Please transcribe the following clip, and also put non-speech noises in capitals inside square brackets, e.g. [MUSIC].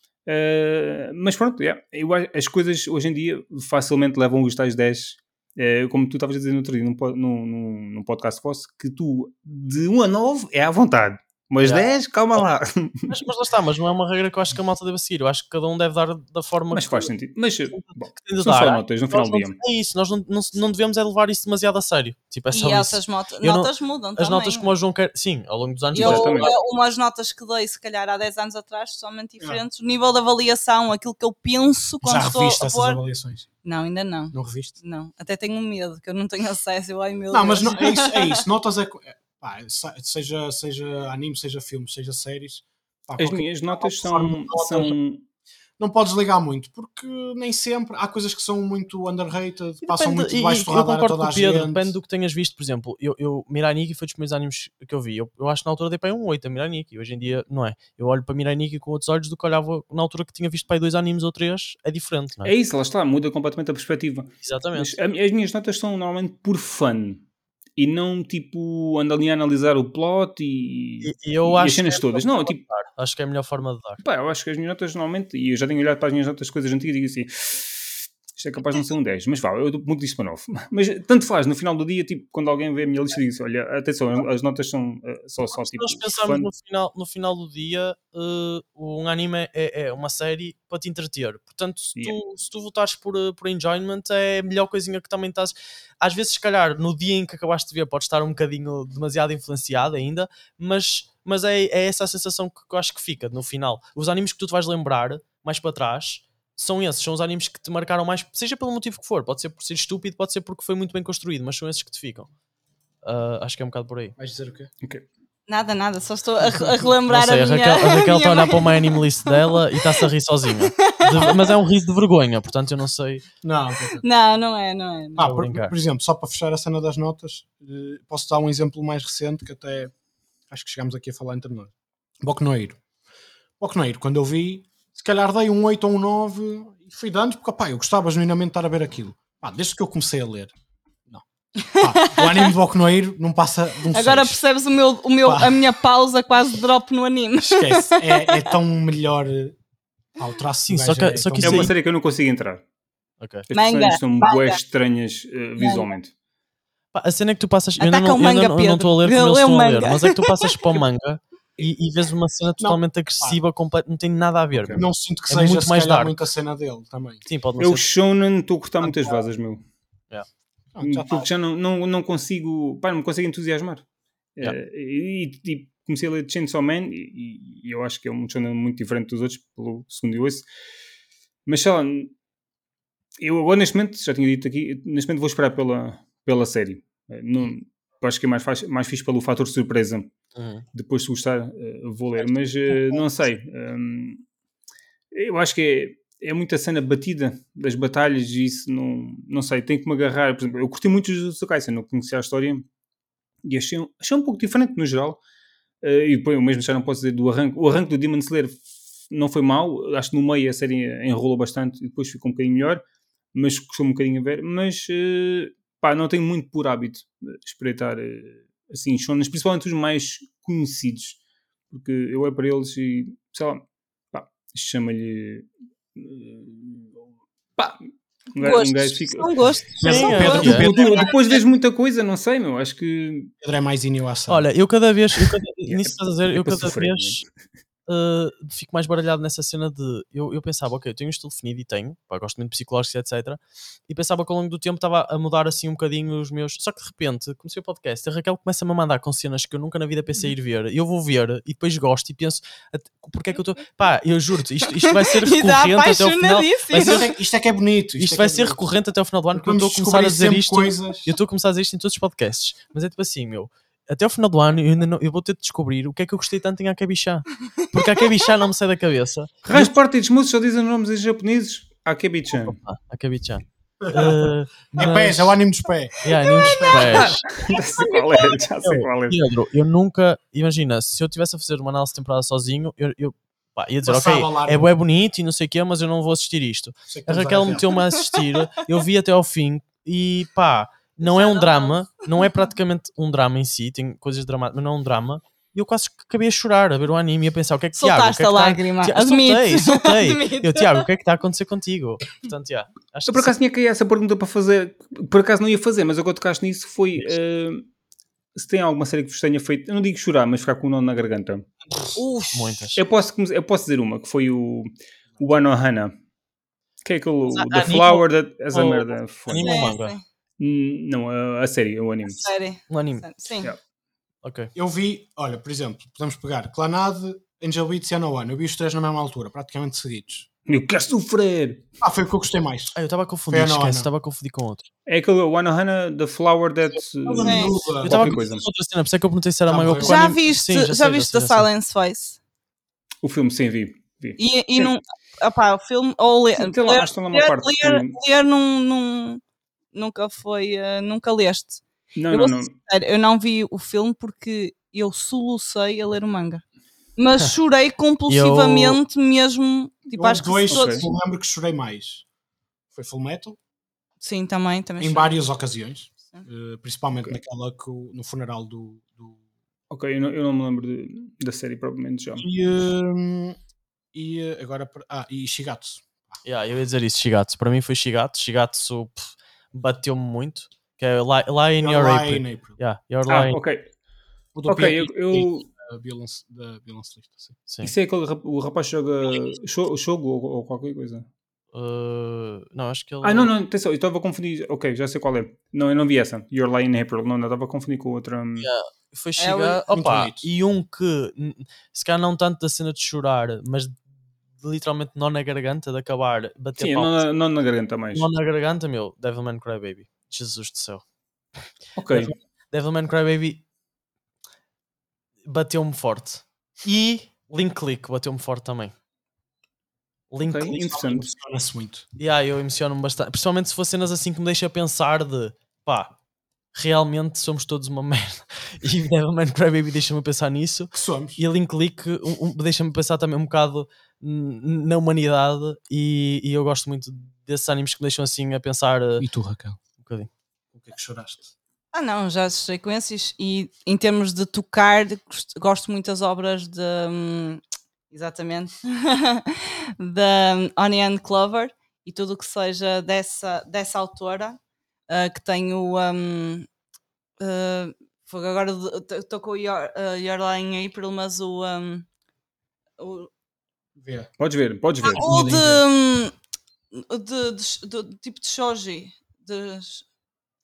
Eh, mas pronto, yeah, eu acho- as coisas hoje em dia facilmente levam os tais 10. eh, como tu estavas a dizer no outro dia, num, po- num, num- num podcast fosse, que tu de 1 a 9 é à vontade, mas Yeah. 10, calma lá. Mas, mas lá está, mas não é uma regra que eu acho que a malta deve seguir. Eu acho que cada um deve dar da [LAUGHS] forma mas que, faz sentido. Mas bom, que tem de são só dar. notas no Nós final do não, dia. é isso, nós não, não, não devemos é levar isso demasiado a sério. Tipo, é só E isso. essas moto- Eu não- é? notas mudam As também. notas como o João quer. Sim, ao longo dos anos. Eu, vai- Exatamente. eu- umas notas que dei, se calhar, há 10 anos atrás, totalmente diferentes. O nível de avaliação, aquilo que eu penso quando Ah. Já estou reviste a essas pôr. avaliações? Não, ainda não. Não reviste? Não. Até tenho medo, que eu não tenho acesso. Eu, ai meu Não, mas Deus. não, é, isso, é isso. Notas é. co- é, pá, se- seja, seja anime, seja filme, seja séries. pá, As qualquer- minhas notas forma são, de notas. são Não podes ligar muito, porque nem sempre. Há coisas que são muito underrated, E passam depende- muito e- debaixo e do eu radar a concordo toda com a o Pedro, gente. depende do que tenhas visto, por exemplo, eu, eu Mirai Nikki foi dos primeiros animes que eu vi. Eu, eu acho que na altura dei para um 8 a Mirai Nikki, hoje em dia não é. Eu olho para Mirai Nikki com outros olhos do que olhava na altura que tinha visto para aí dois animes ou três, é diferente, não é? É isso, lá está, muda completamente a perspectiva. Exatamente. Mas a mi- as minhas notas são normalmente por fã e não tipo ando ali a analisar o plot e, E, e eu e acho as cenas que é todas. a melhor Não, forma tipo, de dar. acho que é a melhor forma de dar. pá, eu acho que as minhas notas normalmente, e eu já tenho olhado para as minhas notas coisas antigas e digo assim, isto é capaz de não ser um 10, mas vá, eu dou muito disso para 9. [LAUGHS] Mas tanto faz, no final do dia, tipo, quando alguém vê a minha lista e diz, olha, atenção, as notas são eh, só, só Se tipo. nós pensarmos fã. no final, no final do dia, eh, um anime é, é uma série para te entreter. Portanto, se tu, se tu votares por, eh, por enjoyment, é a melhor coisinha que também estás. Às vezes, se calhar, no dia em que acabaste de ver, podes estar um bocadinho demasiado influenciado ainda, mas, mas é, é essa a sensação que, que eu acho que fica no final. Os animes que tu te vais lembrar mais para trás. São esses, são os animes que te marcaram mais, seja pelo motivo que for, pode ser por ser estúpido, pode ser porque foi muito bem construído, mas são esses que te ficam. Ah, acho que é um bocado por aí. Vais dizer o quê? Nada, nada. Só estou a, re- a Não relembrar sei, a minha. Raquel, a Raquel minha está a olhar mãe. para uma anime list dela e está-se a rir sozinha. De- mas é um riso de vergonha, portanto eu não sei. Não, não, não. Não, não é, não é. não. Ah, Vou por, brincar. por exemplo, só para fechar a cena das notas, eh, posso dar um exemplo mais recente que até acho que chegámos aqui a falar entre nós. Boku no Hero. Boku no Hero, quando eu vi, se calhar dei um 8 ou um 9 e fui dando porque pá, eu gostava genuinamente de estar a ver aquilo. Pá, desde que eu comecei a ler. Não. [LAUGHS] Pá, o anime de Boku no Hero não passa de um é. Agora seis. percebes o meu, o meu, Pá. a minha pausa quase drop no anime. Esquece. É, é tão melhor. eh, Pá, o traço Sim, do só gajo que- é só tão que É isso bom. uma aí- série que eu não consigo entrar. Ok. As Manga, personagens são manga. bué estranhas eh, visualmente. Pá, a cena é que tu passas. Eu ainda Ataca não, o eu ainda manga, não- eu não estou a ler Pedro. como eles Lê o estão a ler, manga. mas é que tu passas [LAUGHS] para o manga e, e vês uma cena totalmente agressiva, completa, não tem nada a ver. Ok. Não sinto que É seja muito se mais calhar, dark. muito a cena dele também. Sim, pode não Eu, ser. Shonen, estou a Ah, cortar tá. muitas vasas, meu. Pronto, já tá. porque já não, não, não consigo, pá, não me consigo entusiasmar. Yeah. Eh, e, e comecei a ler Chainsaw Man e, e eu acho que é um shonen muito diferente dos outros, pelo segundo e ouço. Mas sei lá, eu agora neste momento, já tinha dito aqui, neste momento vou esperar pela, pela série. Eh, Não, acho que é mais, faz, mais fixe pelo fator surpresa Uhum. depois se gostar eh, vou ler, mas eh, não sei. Hum, eu acho que é, é muita cena batida das batalhas e isso não, não sei, tem que me agarrar. Por exemplo, eu curti muito Jujutsu Kaisen, não conhecia a história e achei, um- achei um pouco diferente no geral. Eh, e depois eu mesmo já não posso dizer do arranque. O arranque do Demon Slayer f- não foi mau, acho que no meio a série enrolou bastante e depois ficou um bocadinho melhor, mas custou um bocadinho a ver. Mas eh, pá, não tenho muito por hábito eh, espreitar eh, assim, shonens, principalmente os mais conhecidos, porque eu é para eles e sei lá, pá, chama-lhe. eh, Pá! Um gajo- um Gostos. é gajo fica- São gostos. Mas é são o gostos. Pedro- Tu- tu- Depois vês muita coisa, não sei, meu. Acho que. Pedro é mais inovação. Olha, eu cada vez, eu cada, nisso estás a dizer, é eu para cada sofrer, vez eh, fico mais baralhado nessa cena de. Eu, eu pensava, ok, eu tenho um estilo definido e tenho, pá, gosto muito de psicológicos, etc. E pensava que ao longo do tempo estava a mudar assim um bocadinho os meus. Só que de repente comecei o podcast, a Raquel começa-me a mandar com cenas que eu nunca na vida pensei ir ver, e eu vou ver, e depois gosto e penso, "At- porque é que eu estou. Pá, eu juro-te, isto, isto vai ser [LAUGHS] E está recorrente até o final. é apaixonadíssimo. vai Mas ser- isto é, isto é que é bonito. Isto, vai ser recorrente. recorrente até o final do ano, porque eu estou a começar a dizer isto. Coisas. Eu estou a começar a dizer isto em todos os podcasts, mas é tipo assim, meu. Até ao final do ano eu, ainda não- eu vou ter de descobrir o que é que eu gostei tanto em Akabixá. Porque Akabixá não me sai da cabeça. Rãs Porta e Desmoços só dizem nomes em japoneses. é Akebi-chan. Ah, [LAUGHS] Akabixá. É pés, é o é ânimo dos pés. Yeah, nem dos pés. [LAUGHS] Já sei qual é, já sei qual é. Pedro, eu nunca. Imagina, se eu estivesse a fazer uma análise de temporada sozinho, eu, eu pá, ia dizer, Passava né? ao ok, largo. é bué bonito e não sei o quê, mas eu não vou assistir isto. Sei é que A estamos Raquel ver. é meteu-me a assistir, eu vi até ao fim e pá, não é um drama, não [LAUGHS] é praticamente um drama em si, tem coisas dramáticas, mas não é um drama. E eu quase que acabei a chorar, a ver o anime e a pensar o que é que Tiago, o que é que Soltaste a tá- lágrima. Ti- Admito. Soltei, soltei. [LAUGHS] Admito. Eu, Tiago, o que é que está a acontecer contigo? Portanto, já. acho Eu por que acaso tinha que essa pergunta para fazer, por acaso não ia fazer, mas agora tocaste nisso foi eh, se tem alguma série que vos tenha feito, eu não digo chorar, mas ficar com o nó na garganta. sim, muitas. Eu posso, come- eu posso dizer uma, que foi o, o Ano Hana. Que é aquele, o a- The anime Flower that, essa ou- merda foi. anime? Sim, manga. sim. Hum, Não, a, a série, o anime. Sério. Um anime. Sim. Yeah. Ok. Eu vi, olha, por exemplo, podemos pegar Clanade, Angel Beats e Ana One. Eu vi os três na mesma altura, praticamente seguidos. Eu quero sofrer! Ah, foi o que eu gostei mais. Ah, eu estava a confundir, Foi a nona. esquece, estava a confundir com outro. É aquele o Ano Hana, The Flower that. Ela é. Sim. miúda. Eu estava a Qualquer confundir coisa. com outra cena, por isso é que eu perguntei se era Tá Já manga ou morreu. com Já anime. viste, Sim, já sei, viste sei, The sei. Silence Voice? O filme, sim, vi. vi. E, e Sim. num. Opá, o filme. Ou ler, É, Sim, tem lá, acho que tem lá uma ler- parte. que- ler- ler num, num- nunca foi. eh, nunca leste. Não, eu não, vou não. ser sincera, eu não vi o filme porque eu solucei a ler o manga. Mas chorei compulsivamente mesmo. Tipo, Eu acho que um dois, todos. eu lembro que chorei mais. Foi Full Metal, Sim, também. também é. em chorei. várias ocasiões, eh, principalmente Ok. naquela que o- no funeral do. do- Ok, eu não, eu não me lembro de- da série propriamente já. e, ehm, eh, e eh, agora. per- Ah, e Shigatsu. Yeah, eu ia dizer isso, Shigatsu. Para mim foi Shigatsu. Shigatsu pff, bateu-me muito. Que é Lie, lie in Your Your Lie Apron. in April. Yeah, Your Ah, Lie. ok. O do Ok, eu, pianista eu, da Violence- Da Violence List. Sim. Sim. Isso é aquele rap- o rapaz joga cho- jogo ou, ou qualquer coisa. Uh, não, acho que ele. Ah, não, não, atenção, eu estava a confundir. Ok, já sei qual é. Não, eu não vi essa. Your Lie in April. Não, não, eu estava a confundir com outra. hum. Yeah. Foi É, chegar. muito Opa, bonito. e um que, n- se calhar não tanto da cena de chorar, mas de literalmente não na garganta, de acabar, bater Sim, palmas. não, não na garganta mais. Não na garganta, meu. Devilman Crybaby. Jesus do céu. Ok. Devilman Crybaby bateu-me forte. E Link Click bateu-me forte também. Link Ok, Click. interessante. Emociona-se muito. Yeah, ah, eu emociono-me bastante. Principalmente se for cenas assim que me deixa pensar de pá, realmente somos todos uma [LAUGHS] merda. E Devilman Crybaby deixa-me pensar nisso. Que somos. E a Link Click um, um, deixa-me pensar também um bocado n- na humanidade. E, e eu gosto muito desses animes que me deixam assim a pensar uh, tu, Raquel? um bocadinho. O que é que choraste? Ah, não, já as sequências. E em termos de tocar, gosto- gosto muito das obras de. hum, Exatamente. [LAUGHS] da hum, Onion Clover e tudo o que seja dessa, dessa autora ah, que tem o. hum, ah, fogo, agora estou com o Your, uh, Your Line em April, mas o. hum, o Vê. Podes ver, podes ver. Tinha ou de, ideia. hum, de, de- do tipo de shoji. De,